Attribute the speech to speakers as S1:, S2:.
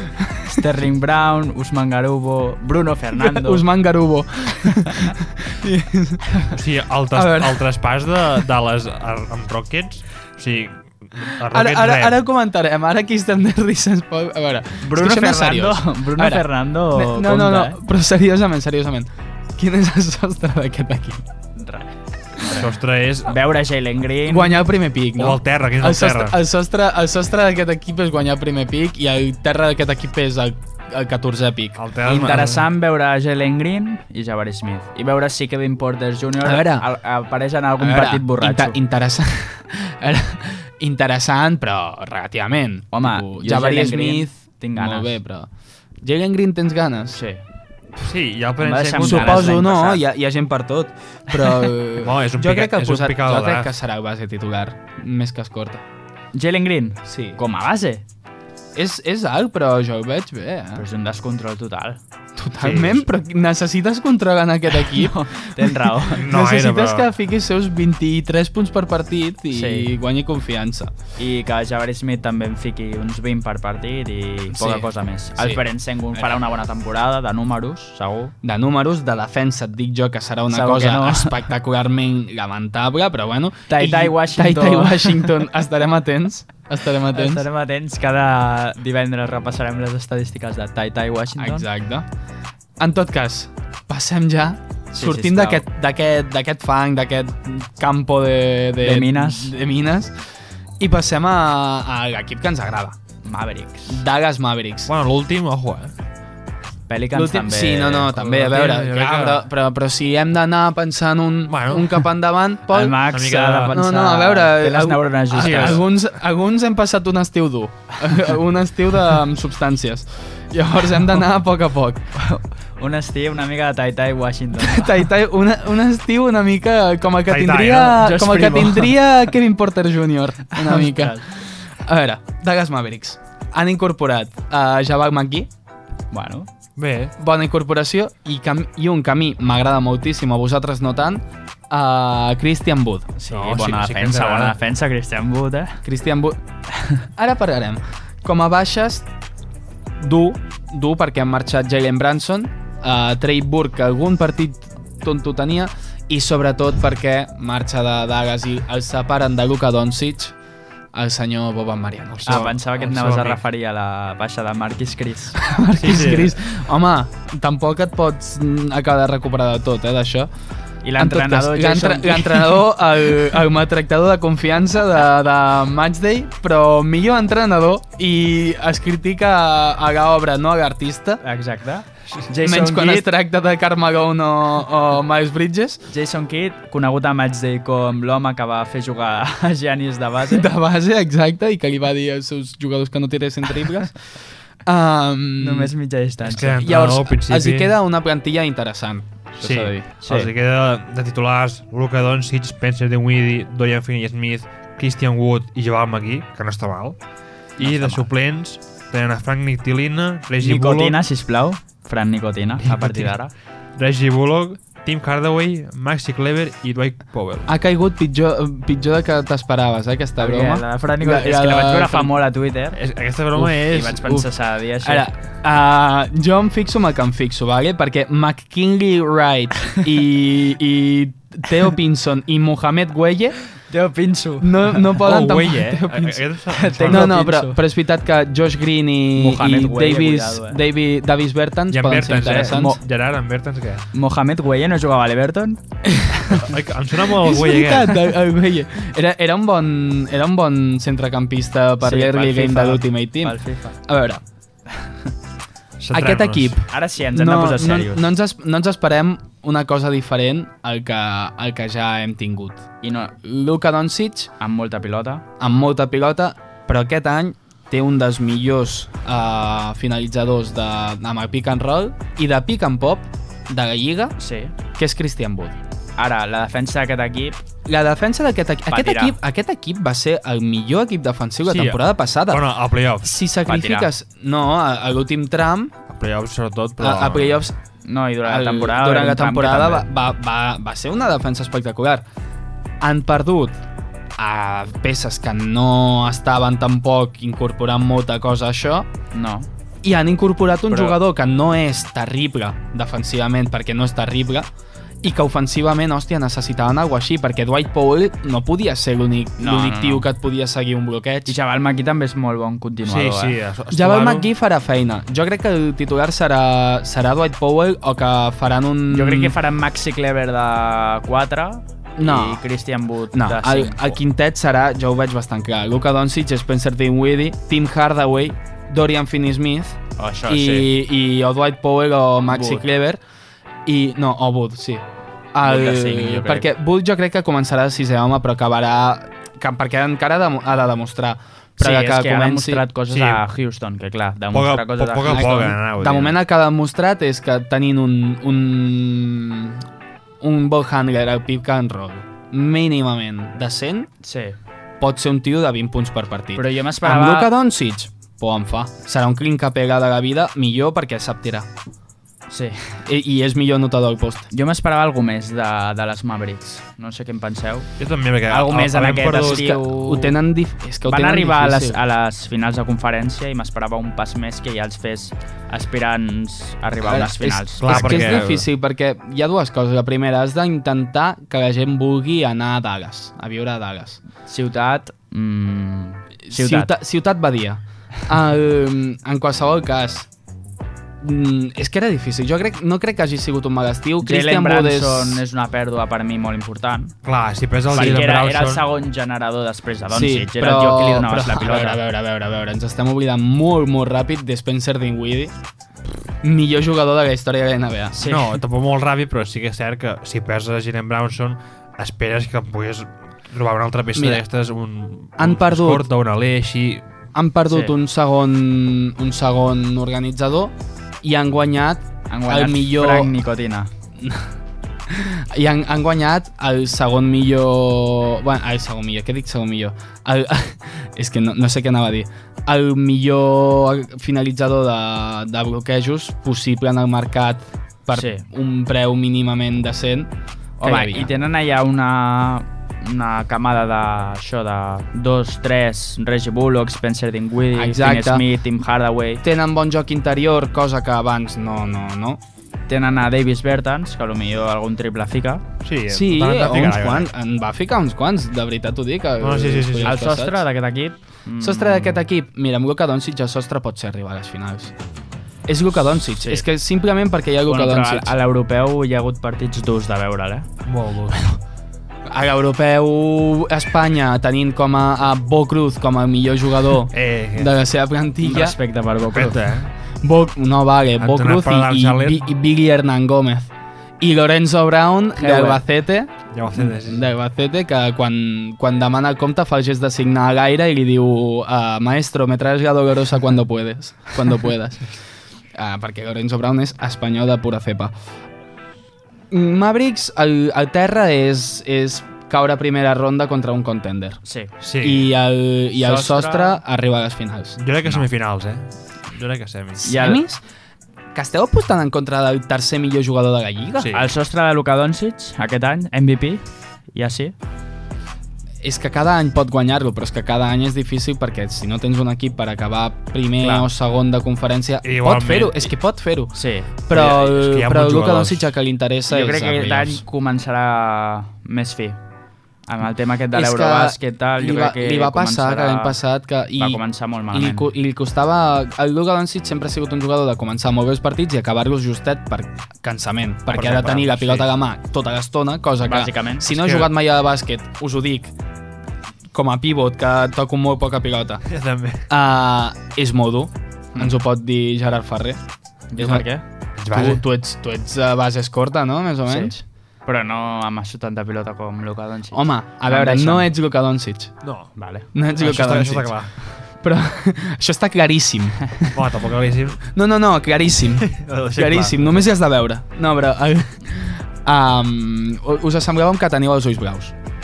S1: Sterling Brown, Usman Garubo, Bruno Fernando...
S2: Usman Garubo.
S3: O sigui, el,
S2: A
S3: tras
S2: veure.
S3: el traspàs de, de les... a- amb Rockets... O sigui, a
S2: Ara,
S3: Rockets
S2: ara,
S3: res.
S2: ara ho comentarem, ara aquí estem de risses. A veure, és
S1: Bruno
S2: que això no és
S1: Fernando,
S2: seriós.
S1: Bruno
S2: A veure,
S1: Fernando eh?
S2: No, no, no,
S1: compta,
S2: no, però seriosament, seriosament. Quin és el sostre d'aquest equip?
S1: eh?
S3: El sostre és...
S1: Veure Jalen Green...
S2: Guanyar el primer pic, no?
S3: O el terra, que és
S2: el
S3: el
S2: sostre,
S3: terra.
S2: el sostre, el sostre d'aquest equip és guanyar el primer pic i el terra d'aquest equip és el, el 14è pic.
S3: El terra és-
S1: Interessant veure Jalen Green i Jabari Smith. I veure si Kevin Porter Jr.
S2: A veure.
S1: al- apareix en algun
S2: A veure,
S1: partit borratxo.
S2: Inter interessant, a veure, interessant, però relativament.
S1: Home,
S2: Tipo,
S1: jo
S2: Jabari
S1: Jalen Green
S2: Smith,
S1: tinc ganes.
S2: Molt bé, però... Jalen Green tens ganes?
S1: Sí.
S3: Sí,
S1: Em va
S3: ja el prenen
S1: deixar
S3: sent...
S1: amb ganes
S2: Suposo
S1: l'any
S2: no,
S1: passat.
S2: hi ha, hi ha gent per tot, però... eh,
S3: No, és un
S2: jo
S3: pica-
S2: crec que,
S3: és un
S2: posat,
S3: pica
S2: jo
S3: de
S2: crec
S3: draft.
S2: que serà el base titular, més que escorta.
S1: Jalen Green,
S2: Sí. Ah.
S1: com a base,
S2: És, és alt, però jo ho veig bé.
S1: però
S2: Eh?
S1: és un descontrol total.
S2: Totalment,
S3: sí, sí.
S2: però necessites controlar en aquest equip. No,
S1: Tens raó.
S3: No gaire,
S2: Necessites
S3: però-
S2: que fiquis seus 23 punts per partit i
S1: Sí.
S2: guanyi confiança.
S1: I que Jabari Smith també en fiqui uns 20 per partit i poca
S2: Sí.
S1: cosa més.
S2: Sí.
S1: El Peren Sengun farà una bona temporada de números, segur.
S2: De números, de defensa, et dic jo que serà una
S1: Segur
S2: cosa
S1: que no.
S2: espectacularment lamentable, però bueno...
S1: Tai
S2: I-
S1: Tai Washington.
S2: Tai Tai Washington, estarem atents. Estarem atents.
S1: Estarem atents, cada divendres repassarem les estadístiques de Tai Tai Washington.
S2: Exacte. En tot cas, passem ja,
S1: Sí,
S2: sortint
S1: sisplau.
S2: d'aquest- d'aquest d'aquest fang, d'aquest campo de, de,
S1: De mines.
S2: de mines, i passem a, a l'equip que ens agrada,
S1: Mavericks.
S2: Dallas Mavericks.
S3: Bueno, l'últim, ojo, eh?
S1: Pelicans
S2: L'últim-
S1: també.
S2: Sí, no, no, també, a
S3: L'últim,
S2: veure,
S3: jo crec
S2: clar,
S3: que-
S2: però, però, però si hem d'anar pensant un,
S3: Bueno.
S2: un cap endavant,
S1: El
S2: Pol...
S1: Max
S3: Una mica
S1: ha de
S3: de- Ah,
S1: pensar...
S2: No, no, a veure...
S1: Té les
S2: algú-
S1: neurones
S2: a-
S1: justes.
S2: Alguns, alguns hem passat un estiu dur, un estiu de, amb substàncies. Llavors hem d'anar a poc a poc.
S1: Un estiu una mica de Tai Tai Washington.
S2: Tai Tai, una, un estiu una mica com el que
S3: Tai Tai,
S2: tindria,
S1: no? Josh
S2: com el que
S1: Primo.
S2: tindria Kevin Porter Jr. Una mica.
S1: Ostres.
S2: A veure, Dallas Mavericks. Han incorporat a uh, Jabal McGee,
S1: Bueno,
S3: Bé.
S2: bona incorporació, i, cam i un camí m'agrada moltíssim, a vosaltres no tant, a uh, Christian Wood.
S1: sí,
S3: No, sí,
S1: bona
S3: sí que ens
S1: defensa,
S3: agrada.
S1: bona defensa, Christian Wood, eh?
S2: Christian Wood... Ara parlarem. Com a baixes, dur, dur perquè han marxat Jalen Branson, uh, Trey Burke, que algun partit tonto tenia, i sobretot perquè marxa de Dagas i el separen de Luka Doncic, el senyor Boban Mariano.
S3: El
S1: Ah,
S3: seu-
S1: pensava que et
S3: el seu
S1: anaves a
S3: amic.
S1: referir a la baixa de Marquis Cris.
S2: Marquis
S3: Sí,
S2: sí,
S3: sí.
S2: Cris. Home, tampoc et pots mm, acabar de recuperar de tot, eh, d'això.
S1: I
S2: En tot cas,
S1: l'entrenador Jason
S2: l'entre-
S1: Kidd.
S2: L'entrenador, el, el maltractador de confiança de, de Matchday, però millor entrenador i es critica a, a l'obra, no a l'artista.
S1: Exacte.
S2: Menys
S1: Jason
S2: quan es
S1: Kidd,
S2: tracta de Carmagone o, o Miles Bridges,
S1: Jason Kidd, conegut a Matchday com l'home que va fer jugar a Giannis de base.
S2: de base, exacte, i que li va dir als seus jugadors que no tiressin triples. Um,
S1: Només mitja
S3: És que
S1: distància.
S2: Llavors,
S3: No, al principi-
S2: els hi queda una plantilla interessant. això
S3: Sí,
S2: s'ha de dir.
S3: sí. Els hi queda de titulars Luka Doncic, Spencer Dinwiddie, Dorian Finney-Smith, Christian Wood i Jabal McGee, que no està mal. I de suplents tenen a Frank Nictilina, Reggie
S1: Nicotina,
S3: Bullock,
S1: sisplau. Fran Nicotina, a partir d'ara.
S3: Reggie Bullock, Tim Hardaway, Maxi Clever i Dwight Powell.
S2: Ha caigut pitjor, pitjor de que t'esperaves, eh, aquesta broma.
S1: La de Fran Nicotina, és
S2: la
S1: que la vaig veure fa
S2: Fran-
S1: molt a Twitter.
S3: És, aquesta broma
S2: Uf,
S1: I
S3: és...
S1: vaig pensar,
S2: uf.
S1: s'ha de dir això.
S2: Ara, uh, jo em fixo amb el que em fixo, vale? perquè McKinley Wright i, i Theo Pinson i Mohamed Güelle
S1: Teo Pinso.
S2: no, no poden...
S3: Oh,
S2: tampoc-
S3: güey, eh?
S2: Theo Pinson.
S3: Aquest
S1: Té
S3: em
S1: Tengo
S2: No,
S3: sona.
S2: no, però,
S1: Pinson.
S2: però és veritat que Josh Green i,
S1: Mohamed
S2: i
S1: Güelle,
S2: Davis,
S1: cuidado, eh.
S2: Davis, Davis Bertans
S3: I en
S2: poden ser
S3: Bertens, eh?
S2: interessants.
S3: Mo- Gerard, en Bertans, què?
S1: Mohamed Güelle no jugava a l'Everton?
S3: Ai, que Em sona molt el
S2: és
S3: güey, eh.
S2: veritat, eh.
S3: aquest.
S2: el, el Güelle. Era, era, un bon, era un bon centrecampista per sí, l'early game de l'Ultimate Team.
S1: Pel FIFA.
S2: A veure,
S3: Centrem-nos.
S2: aquest equip
S1: Ara sí, ens hem de posar
S2: no,
S1: serios.
S2: no ens, es- no ens esperem una cosa diferent al que, al que ja hem tingut.
S1: I no,
S2: Luka Doncic,
S1: amb molta pilota.
S2: amb molta pilota, però aquest any té un dels millors eh, finalitzadors de, amb el pick and roll i de pick and pop de la Lliga,
S1: Sí.
S2: que és Christian Wood.
S1: Ara, la defensa d'aquest equip...
S2: La defensa d'aquest equip...
S1: Va
S2: Aquest
S1: tirar.
S2: equip, aquest equip va ser el millor equip defensiu la
S3: Sí,
S2: temporada passada.
S3: Bueno, a playoffs.
S2: si sacrifiques... No, a, a l'últim tram,
S3: A playoffs sobretot, però...
S2: a, a playoffs,
S1: No, i durant
S2: el-
S1: la temporada...
S2: durant
S1: era
S2: la
S1: un tram que
S2: temporada va,
S1: també-
S2: va, va, va ser una defensa espectacular. Han perdut a peces que no estaven tampoc incorporant molta cosa a això
S1: No.
S2: i han incorporat un
S1: Però-
S2: jugador que no és terrible defensivament perquè no és terrible i que ofensivament, hòstia, necessitaven alguna així perquè Dwight Powell no podia ser l'únic
S1: No,
S2: l'únic
S1: no,
S2: tio
S1: no.
S2: que et podia seguir un bloqueig.
S1: I Jabal Maki també és molt bon
S3: Sí,
S1: continuador,
S3: sí.
S1: eh?
S3: es- es
S2: Jabal
S3: trobaron-
S2: McGee farà feina. Jo crec que el titular serà, serà Dwight Powell o que faran un...
S1: Jo crec que faran Maxi Clever de 4
S2: No.
S1: i Christian Wood
S2: No,
S1: de 5.
S2: el, el quintet serà, jo ho veig bastant clar, Luka Doncic, Spencer Dinwiddie, Tim Hardaway, Dorian Finney-Smith
S1: Oh, això,
S2: i,
S1: sí.
S2: i o Dwight Powell o Maxi
S1: Wood.
S2: Kleber i... no, o Wood, sí.
S1: Wood
S2: El,
S1: de cinc, jo crec.
S2: perquè Wood jo crec que començarà de sisè home, però acabarà... Que, perquè encara ha de, ha de demostrar. Però
S1: sí,
S2: de
S1: és que han demostrat coses
S3: Sí.
S1: sí. a Houston, que clar, demostrar
S3: Poca-
S1: coses
S3: po- poca
S1: a
S3: a
S1: Houston...
S3: poc, anava
S2: de
S3: a dir.
S2: moment el que ha demostrat és que tenint un, un, un ball handler al pick and roll mínimament decent,
S1: Sí,
S2: pot ser un tio de 20 punts per partit.
S1: però jo
S2: Amb Luka
S1: m'esperava...
S2: Doncic, por en fa. Serà un clean que pega de la vida millor perquè sap tirar.
S1: Sí.
S2: I, i és millor notador al post.
S1: Jo m'esperava algú més de, de les Mavericks. No sé què en penseu.
S3: Jo també, perquè...
S1: Algo
S3: el-
S1: més en
S3: havent
S1: aquest
S3: perdut-
S1: estil.
S2: Que
S1: Diu-
S2: ho tenen dif... És que ho
S1: Van
S2: tenen
S1: arribar a les,
S2: difícil.
S1: a les finals de conferència i m'esperava un pas més que ja els fes aspirants arribar a
S2: veure,
S1: unes finals.
S2: És,
S3: Clar,
S2: és que és
S3: perquè-
S2: difícil perquè hi ha dues coses. La primera, has d'intentar que la gent vulgui anar a Dallas, a viure a Dallas.
S1: Ciutat... Mm, ciutat.
S2: Ciutat, ciutat Badia. El, en qualsevol cas, mm, és que era difícil. Jo crec, no crec que hagi sigut un mal estiu.
S1: Jalen
S2: Christian Wood és-
S1: Branson és una pèrdua per mi molt important.
S2: eh.
S3: Clar, si perds el
S1: perquè
S3: Jalen
S1: era, era el
S3: Brownson...
S1: segon generador després de Doncic. era el tio que li donaves la
S2: A
S1: pilota.
S2: veure, a veure, a veure, a veure, ens estem oblidant molt, molt ràpid de Spencer Dinwiddie, millor jugador de la història de la NBA.
S1: Sí.
S3: No, tampoc molt ràbid, però sí que és cert que si perds a Jalen Brownson, esperes que em puguis trobar una altra peça
S2: Mira,
S3: d'aquestes, un,
S2: han
S3: un
S2: perdut.
S3: escorta, un alè, així...
S2: Han perdut
S1: Sí.
S2: sí. un, segon, un segon organitzador i han guanyat
S1: Han guanyat
S2: el millor
S1: Frank Nicotina.
S2: i han, han guanyat el segon millor bueno, el segon millor, què dic segon millor el, és que no, no sé què anava a dir el millor finalitzador de, de bloquejos possible en el mercat per
S1: Sí.
S2: sí. un preu mínimament decent que hi
S1: Home,
S2: havia.
S1: i tenen allà una, una camada d'això de dos, tres, Reggie Bullock, Spencer Dinwiddie, Finn
S2: Exacte.
S1: Smith, Tim Hardaway.
S2: tenen bon joc interior, cosa que abans no, no, no.
S1: Tenen a Davis Bertans, que potser algun triple fica.
S3: Sí,
S2: Sí, eh,
S3: van atacar,
S2: uns
S3: jo crec.
S2: quants, en va ficar uns quants, de veritat t'ho dic.
S3: No, sí, sí, sí, sí.
S1: El
S2: els
S1: sostre
S2: passats.
S1: d'aquest equip... mm,
S2: Sostre d'aquest equip, mira, amb Luka Doncic el sostre pot ser arribar a les finals. És Luka Doncic,
S1: Sí.
S2: és que simplement perquè hi ha Luka
S1: Bueno, però a-
S2: Doncic.
S1: a l'europeu hi ha hagut partits durs de veure'l, eh?
S3: Molt, molt.
S2: A l'europeu Espanya, tenint com a, a Bo Cruz com a millor jugador
S3: Eh,
S2: de la seva
S1: Un
S2: plantilla,
S1: respecte per Boca.
S3: Respecte, eh?
S2: Bo, no vale, Bo
S3: Antonio
S2: Cruz
S3: Fernández
S2: i, i,
S3: Saler.
S2: Bi- i Billy Hernán Gómez. I Lorenzo Brown,
S1: Herbert.
S2: d'Albacete,
S3: Ja ho sé, sí.
S2: d'Albacete que quan, quan demana el compte fa el gest de signar a l'aire i li diu uh, maestro, me traes la dolorosa cuando puedes, cuando puedas. Uh, perquè Lorenzo Brown és espanyol de pura cepa. Mavericks, el, el terra és, és caure a primera ronda contra un contender.
S1: Sí.
S3: sí.
S2: I el, i el
S1: Sostre.
S2: sostre, sostre arriba a les finals.
S3: Jo crec que semifinals, eh? Jo crec que semis.
S1: I el-
S2: Semis? Que esteu apostant en contra del tercer millor jugador de la Lliga?
S3: Sí.
S1: El sostre de Luka Doncic, aquest any, MVP, ja sí.
S2: És que cada any pot guanyar-lo, però és que cada any és difícil perquè si no tens un equip per acabar primer
S1: Clar.
S2: Clar. o segon de conferència,
S3: Igualment.
S2: pot fer-ho, és que pot fer-ho.
S1: Sí.
S2: Però,
S3: És que hi ha
S2: però
S3: molts
S2: el Luka
S3: jugadors.
S2: Doncic el que li interessa
S1: jo crec
S2: és
S1: que
S2: a
S1: aquest any
S2: playoffs.
S1: començarà més fi. Amb el tema aquest de
S2: És que
S1: l'Eurobàsquet, tal, jo
S2: li va,
S1: crec que
S2: li va passar que l'any passat que i,
S1: va començar molt
S2: i li,
S1: malament.
S2: co- i li costava el Luka Doncic sempre ha sigut un jugador de començar molt bé els partits i acabar-los justet per cansament perquè
S3: Per
S2: ha de
S3: exemple,
S2: tenir la pilota
S3: sí.
S2: a la mà tota l'estona cosa que
S1: Bàsicament.
S2: si no
S3: És
S2: he
S3: que-
S2: jugat mai a bàsquet us ho dic com a pivot que toco molt poca pilota
S3: Jo també.
S2: Eh,
S3: Mm.
S2: uh, és molt dur ens ho pot dir Gerard Ferrer
S1: Diu per què?
S3: Vaig,
S2: Tu,
S3: vaja.
S2: tu ets, tu ets a base escorta, no? Més o
S1: Sí.
S2: menys.
S1: Però no amb això tanta pilota com Luka Doncic.
S2: Home, a
S1: Em
S2: veure,
S1: deixen.
S2: no ets Luka Doncic.
S3: No.
S1: Vale.
S2: No ets
S3: Això
S2: Luka
S3: està, això està
S2: Doncic.
S3: clar.
S2: Però això està claríssim.
S3: Home, tampoc claríssim.
S2: No, no, no, claríssim.
S3: No, deixem
S2: claríssim, només hi has de veure. No, però... eh, Um, us semblava que teniu els ulls blaus.